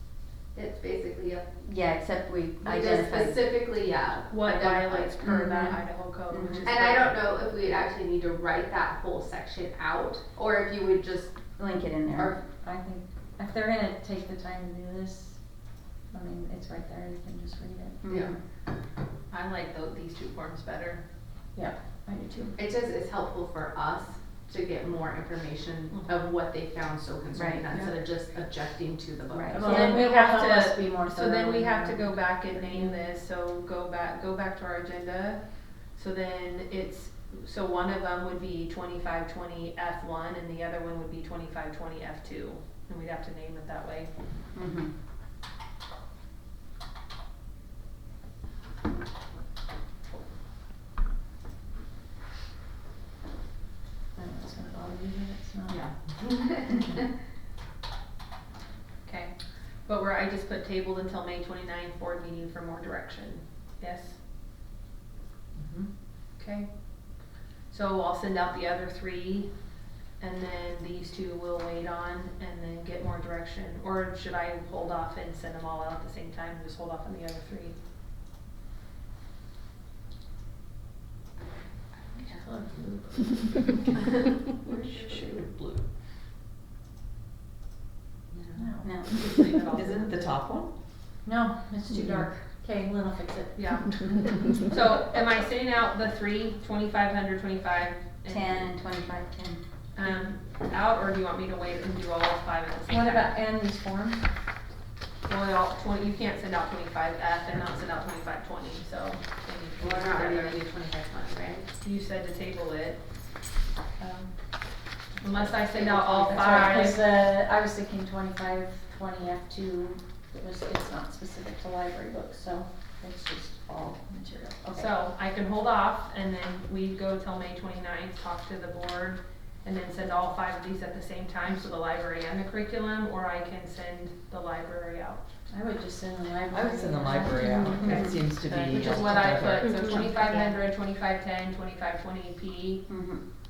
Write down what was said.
It's basically, a- Yeah, except we we just identified. specifically, yeah. what identified. violates per that Mhm. Idaho code, which is. Mm-hmm. And I don't know if we'd actually need to write that whole section out, or if you would just, Link it in there. or, I think, if they're gonna take the time to do this, I mean, it's right there, you can just read it. Mhm. yeah. I like tho- these two forms better. Yeah, I do too. It just is helpful for us to get more information of what they found so concerning, Mm-hmm. Right. instead of just objecting to the book. Right. well, So then then we it will have help to- us be more So then we thorough have to and- go back and name this, so go back, go back to our agenda. So then it's, so one of them would be twenty-five twenty F one and the other one would be twenty-five twenty F two. And we'd have to name it that way. Mhm. I know it's gonna bother you, but it's not. Yeah. Okay, but where I just put tabled until May 29th board meeting for more direction, yes? Okay. So I'll send out the other three, and then these two will wait on, and then get more direction, or should I hold off and send them all out at the same time, and just hold off on the other three? blue? No, No. Is it the top one? no, it's too dark. Okay, Lynn will fix it. Yeah, so am I sending out the three, twenty-five hundred, twenty-five? and- Ten, twenty-five, ten. Um, out, or do you want me to wait and do all five at the same time? What about Annie's form? Well, y'all, twenty, you can't send out twenty-five F and not send out twenty-five twenty, so. We're they need to not be really together. gonna do twenty-five twenty, right? You said to table it. Um, Unless I send out all That's right, five. Cause the, I was thinking twenty-five, twenty F two, it was, it's not specific to library books, so it's just all material. Okay. So I can hold off and then we go till May 29th, talk to the board, and then send all five of these at the same time, so the library and the curriculum, or I can send the library out. I would just send the I library. would send the library out, Okay. it seems to be. Which is all what I together. put, so Mhm. twenty-five hundred, twenty-five ten, twenty-five twenty P, E. Mhm.